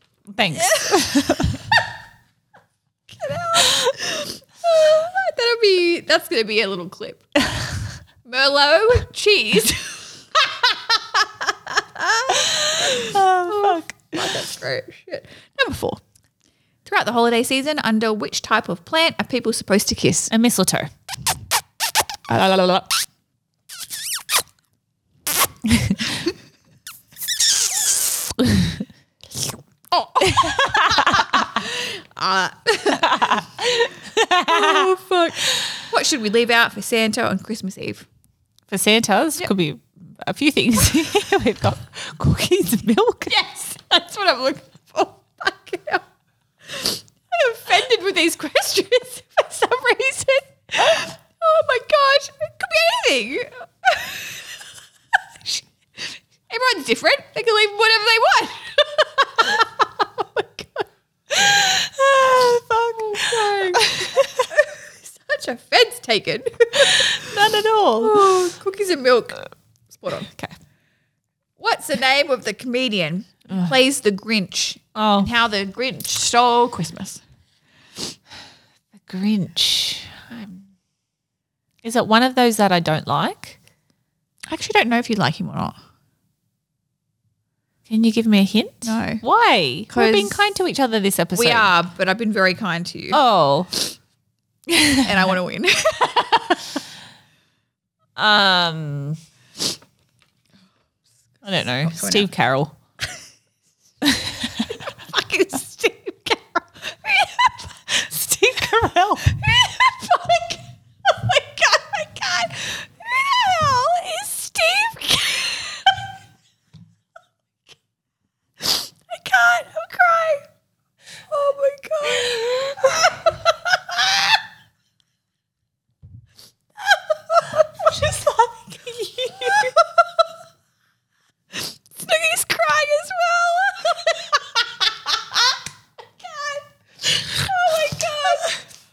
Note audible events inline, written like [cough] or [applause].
Thanks. That'll be that's gonna be a little [laughs] clip. Merlot cheese. [laughs] Oh, fuck. That's great. Shit. Number four. Throughout the holiday season, under which type of plant are people supposed to kiss? A mistletoe. [laughs] Oh fuck! What should we leave out for Santa on Christmas Eve? For Santa's could be a few things. [laughs] We've got cookies, milk. Yes, that's what I'm looking for. Fucking hell. I'm offended with these [laughs] questions for some reason. Oh my gosh, it could be anything. [laughs] Everyone's different. They can leave whatever they want. [laughs] oh my god. Oh, Oh, [laughs] Such offense taken. None at all. [laughs] oh, cookies and milk. Spot on. Okay. What's the name of the comedian who plays the Grinch? Oh. And how the Grinch stole Christmas. Grinch. Is it one of those that I don't like? I actually don't know if you like him or not. Can you give me a hint? No. Why? We're 'Cause being kind to each other this episode. We are, but I've been very kind to you Oh. and I want to win. [laughs] Um. I don't know. Steve Carroll. Fucking Steve Carroll. [laughs] Steve [laughs] oh Carroll. my god, my god. Who the hell is Steve Carroll? I can't, I'm crying. Oh my god. I'm just [laughs] laughing at you. Snooky's crying as well. God. Oh my god.